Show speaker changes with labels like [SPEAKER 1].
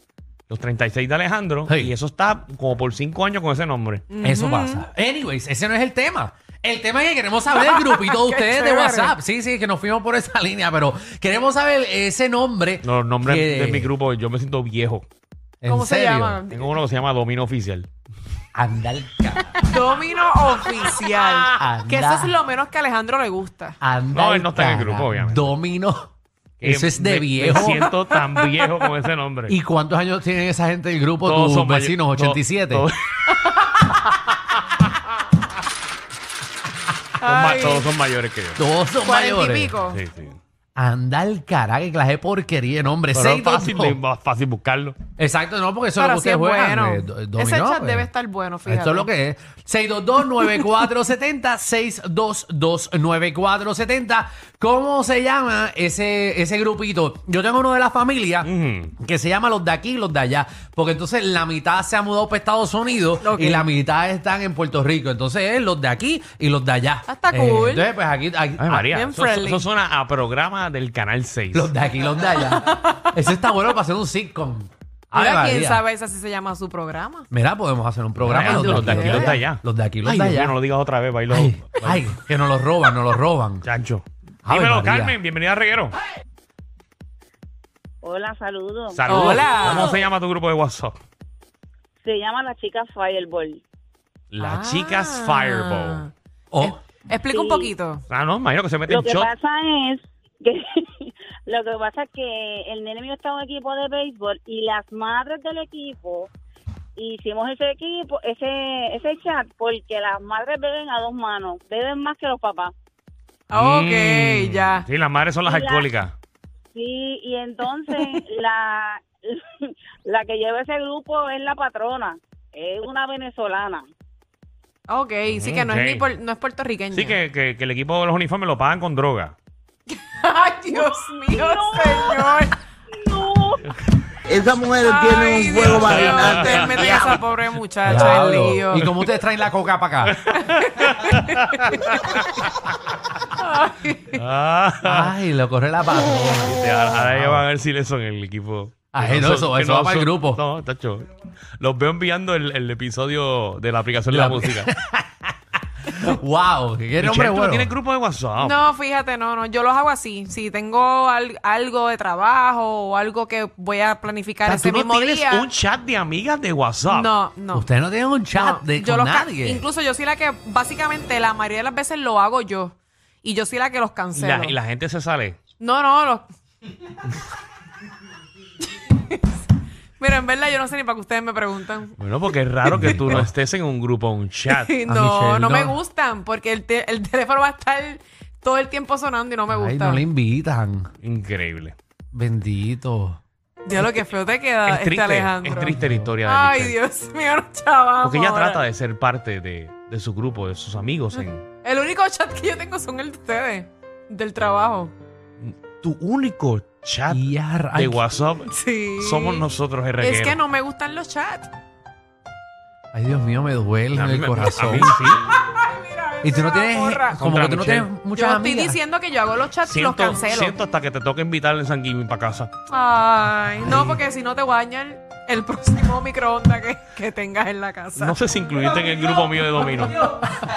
[SPEAKER 1] los 36 de Alejandro,
[SPEAKER 2] Sí.
[SPEAKER 1] y eso está como por 5 años con ese nombre.
[SPEAKER 2] Eso pasa. Anyways, ese no es el tema. El tema es que queremos saber el grupito de
[SPEAKER 3] Qué
[SPEAKER 2] ustedes de
[SPEAKER 3] chévere.
[SPEAKER 2] WhatsApp. Sí, sí, que nos fuimos por esa línea, pero queremos saber ese nombre.
[SPEAKER 1] No, Los nombres
[SPEAKER 2] que-
[SPEAKER 1] de mi grupo, yo me siento viejo.
[SPEAKER 2] ¿En
[SPEAKER 3] ¿Cómo se
[SPEAKER 2] serio?
[SPEAKER 3] llama?
[SPEAKER 1] Tengo uno que se llama Domino Oficial.
[SPEAKER 2] Andar ca-
[SPEAKER 3] Domino oficial.
[SPEAKER 2] Anda.
[SPEAKER 3] que eso es lo menos que a Alejandro le gusta.
[SPEAKER 2] andar
[SPEAKER 1] No, él no está en el
[SPEAKER 2] cara,
[SPEAKER 1] grupo, obviamente.
[SPEAKER 2] Domino.
[SPEAKER 1] Que
[SPEAKER 2] Eso es de
[SPEAKER 1] me-
[SPEAKER 2] viejo.
[SPEAKER 1] Me siento tan viejo con ese nombre.
[SPEAKER 2] ¿Y cuántos años tienen esa gente del grupo? Tus
[SPEAKER 1] mayo-
[SPEAKER 2] vecinos,
[SPEAKER 1] todos-
[SPEAKER 2] 87.
[SPEAKER 1] Todos, todos ma-
[SPEAKER 3] Ay,
[SPEAKER 1] todos son mayores que yo.
[SPEAKER 2] Todos son
[SPEAKER 3] cuarenta
[SPEAKER 2] mayores.
[SPEAKER 3] y pico.
[SPEAKER 1] Sí, sí.
[SPEAKER 2] Andar cara, que clase de porquería de nombre.
[SPEAKER 1] Pero es fácil,
[SPEAKER 2] 622.
[SPEAKER 1] de- más fácil buscarlo.
[SPEAKER 2] Exacto, no, porque eso es lo
[SPEAKER 3] Pero
[SPEAKER 2] que
[SPEAKER 3] sí es
[SPEAKER 2] ustedes juegan.
[SPEAKER 3] bueno.
[SPEAKER 2] eh, do-
[SPEAKER 3] Ese
[SPEAKER 2] dominó,
[SPEAKER 3] chat
[SPEAKER 2] eh.
[SPEAKER 3] debe estar bueno, fíjate.
[SPEAKER 2] Esto es lo que es. 622-9470, 622-9470. ¿Cómo se llama ese, ese grupito? Yo tengo uno de la familia
[SPEAKER 1] Ujú.
[SPEAKER 2] que se llama los de aquí y los de allá. Porque entonces la mitad se ha mudado para Estados Unidos
[SPEAKER 3] Ok.
[SPEAKER 2] y la mitad están en Puerto Rico. Entonces es los de aquí y los de allá.
[SPEAKER 3] Ah, está cool.
[SPEAKER 2] entonces, pues aquí, aquí-
[SPEAKER 1] Ay, María,
[SPEAKER 3] Ah, bien
[SPEAKER 1] eso,
[SPEAKER 3] friendly.
[SPEAKER 1] eso suena a programa del Canal 6.
[SPEAKER 2] los de aquí y los de allá. Eso está bueno para hacer un sitcom. Ay,
[SPEAKER 3] Mira, quién
[SPEAKER 2] María.
[SPEAKER 3] sabe si así se llama su programa.
[SPEAKER 2] Mira, podemos hacer un programa.
[SPEAKER 1] Ay, los de aquí, los de allá.
[SPEAKER 2] Los de aquí, los
[SPEAKER 1] Ay,
[SPEAKER 2] de
[SPEAKER 1] Dios mío,
[SPEAKER 2] allá.
[SPEAKER 1] no lo digas otra vez, bailo.
[SPEAKER 2] Ay, ay, que nos los roban, nos los roban.
[SPEAKER 1] Chancho.
[SPEAKER 2] Ay,
[SPEAKER 1] Dímelo,
[SPEAKER 2] María.
[SPEAKER 1] Carmen. Bienvenida a Reguero.
[SPEAKER 4] Hola, saludos.
[SPEAKER 1] Saludos.
[SPEAKER 3] Hola.
[SPEAKER 1] ¿Cómo se llama tu grupo de WhatsApp?
[SPEAKER 4] Se llama la chica Fireball.
[SPEAKER 1] Las
[SPEAKER 3] Ah.
[SPEAKER 1] chicas Fireball.
[SPEAKER 3] Eh,
[SPEAKER 2] Oh,
[SPEAKER 3] Explica un
[SPEAKER 4] Sí.
[SPEAKER 3] poquito.
[SPEAKER 1] Ah, no, imagino que se meten
[SPEAKER 4] Lo que
[SPEAKER 1] shot.
[SPEAKER 4] pasa es que lo que pasa es que el nene mío está en un equipo de béisbol y las madres del equipo hicimos ese equipo, ese ese chat porque las madres beben a dos manos, beben más que los papás.
[SPEAKER 3] Ok,
[SPEAKER 1] Mm.
[SPEAKER 3] ya.
[SPEAKER 1] Sí, las madres son las
[SPEAKER 4] Y la-
[SPEAKER 1] alcohólicas.
[SPEAKER 4] Sí, y entonces la la que lleva ese grupo es la patrona, es una venezolana.
[SPEAKER 3] Ok, sí que no
[SPEAKER 1] Ok.
[SPEAKER 3] es ni puer- no es puertorriqueño.
[SPEAKER 1] Sí, que, que- que el equipo de los uniformes lo pagan con droga.
[SPEAKER 3] Ay, Dios mío, señor.
[SPEAKER 4] No.
[SPEAKER 5] Esa mujer tiene
[SPEAKER 3] Ay,
[SPEAKER 5] un juego
[SPEAKER 3] Dios mío,
[SPEAKER 5] bailante.
[SPEAKER 3] ustedes meten a esa pobre muchacha en
[SPEAKER 2] Diablo.
[SPEAKER 3] lío.
[SPEAKER 2] ¿Y cómo ustedes traen la coca para acá?
[SPEAKER 1] Ah,
[SPEAKER 2] Ay, lo corre la patrona.
[SPEAKER 1] ahora ahora ellos van a ver si le son el equipo.
[SPEAKER 2] Ah,
[SPEAKER 1] Que
[SPEAKER 2] no,
[SPEAKER 1] son-
[SPEAKER 2] eso-
[SPEAKER 1] que
[SPEAKER 2] eso va para el
[SPEAKER 1] son-
[SPEAKER 2] grupo.
[SPEAKER 1] No, tacho. Los veo enviando el, el episodio de la aplicación de
[SPEAKER 2] La
[SPEAKER 1] la,
[SPEAKER 2] apli-
[SPEAKER 1] música.
[SPEAKER 2] Wow, qué nombre
[SPEAKER 1] Michelle, ¿tú no
[SPEAKER 2] bueno.
[SPEAKER 1] tienes grupo de WhatsApp?
[SPEAKER 3] No, fíjate, no, no. Yo los hago así. Si tengo al- algo de trabajo o algo que voy a
[SPEAKER 1] O
[SPEAKER 3] planificar
[SPEAKER 1] sea,
[SPEAKER 3] ese
[SPEAKER 1] tú no
[SPEAKER 3] mismo
[SPEAKER 1] tienes
[SPEAKER 3] día.
[SPEAKER 1] un chat de amigas de WhatsApp.
[SPEAKER 3] No, no.
[SPEAKER 2] Ustedes no tienen un chat
[SPEAKER 3] no.
[SPEAKER 2] de,
[SPEAKER 3] Yo
[SPEAKER 2] con
[SPEAKER 3] los ca-
[SPEAKER 2] nadie.
[SPEAKER 3] Incluso yo soy la que básicamente la mayoría de las veces lo hago yo. Y yo soy la que los
[SPEAKER 1] Y
[SPEAKER 3] cancelo.
[SPEAKER 1] la, y la gente se sale.
[SPEAKER 3] No, no, los... Mira, en verdad yo no sé ni para que ustedes me preguntan.
[SPEAKER 1] Bueno, porque es raro que tú no estés en un grupo, un chat.
[SPEAKER 3] No,
[SPEAKER 2] Michelle,
[SPEAKER 3] no
[SPEAKER 2] no.
[SPEAKER 3] me gustan porque el, te- el teléfono va a estar todo el tiempo sonando y no me
[SPEAKER 2] Ay,
[SPEAKER 3] gusta.
[SPEAKER 2] no le invitan.
[SPEAKER 1] Increíble.
[SPEAKER 2] Bendito.
[SPEAKER 3] Dios, lo que feo te queda
[SPEAKER 1] Es
[SPEAKER 3] este
[SPEAKER 1] triste,
[SPEAKER 3] Alejandro.
[SPEAKER 1] es triste la historia de
[SPEAKER 3] Ay,
[SPEAKER 1] Michelle.
[SPEAKER 3] Dios mío, chaval.
[SPEAKER 1] Porque ella trata de ser parte de, de su grupo, de sus amigos. En,
[SPEAKER 3] El único chat que yo tengo son el de ustedes, del trabajo.
[SPEAKER 1] tu único chat
[SPEAKER 2] Y ya,
[SPEAKER 1] Ah, de
[SPEAKER 2] ay,
[SPEAKER 1] WhatsApp
[SPEAKER 3] Sí.
[SPEAKER 1] somos nosotros, RG.
[SPEAKER 3] Es que no me gustan los chats.
[SPEAKER 2] ay, Dios mío, me duele en el corazón.
[SPEAKER 3] Ay, mira,
[SPEAKER 2] Y tú no
[SPEAKER 3] esa
[SPEAKER 2] tienes,
[SPEAKER 3] morra.
[SPEAKER 2] como
[SPEAKER 1] Contra
[SPEAKER 2] que tú no
[SPEAKER 1] Michelle.
[SPEAKER 2] tienes
[SPEAKER 3] Yo
[SPEAKER 2] muchas
[SPEAKER 3] estoy
[SPEAKER 2] amigas.
[SPEAKER 3] diciendo que yo hago los chats y los
[SPEAKER 1] Siento,
[SPEAKER 3] cancelo.
[SPEAKER 1] siento hasta que te toca invitarle en San Giving para casa.
[SPEAKER 3] Ay, no, porque si no te bañan el próximo microondas que, que tengas en la casa.
[SPEAKER 1] No sé si incluiste en el grupo mío de Domino.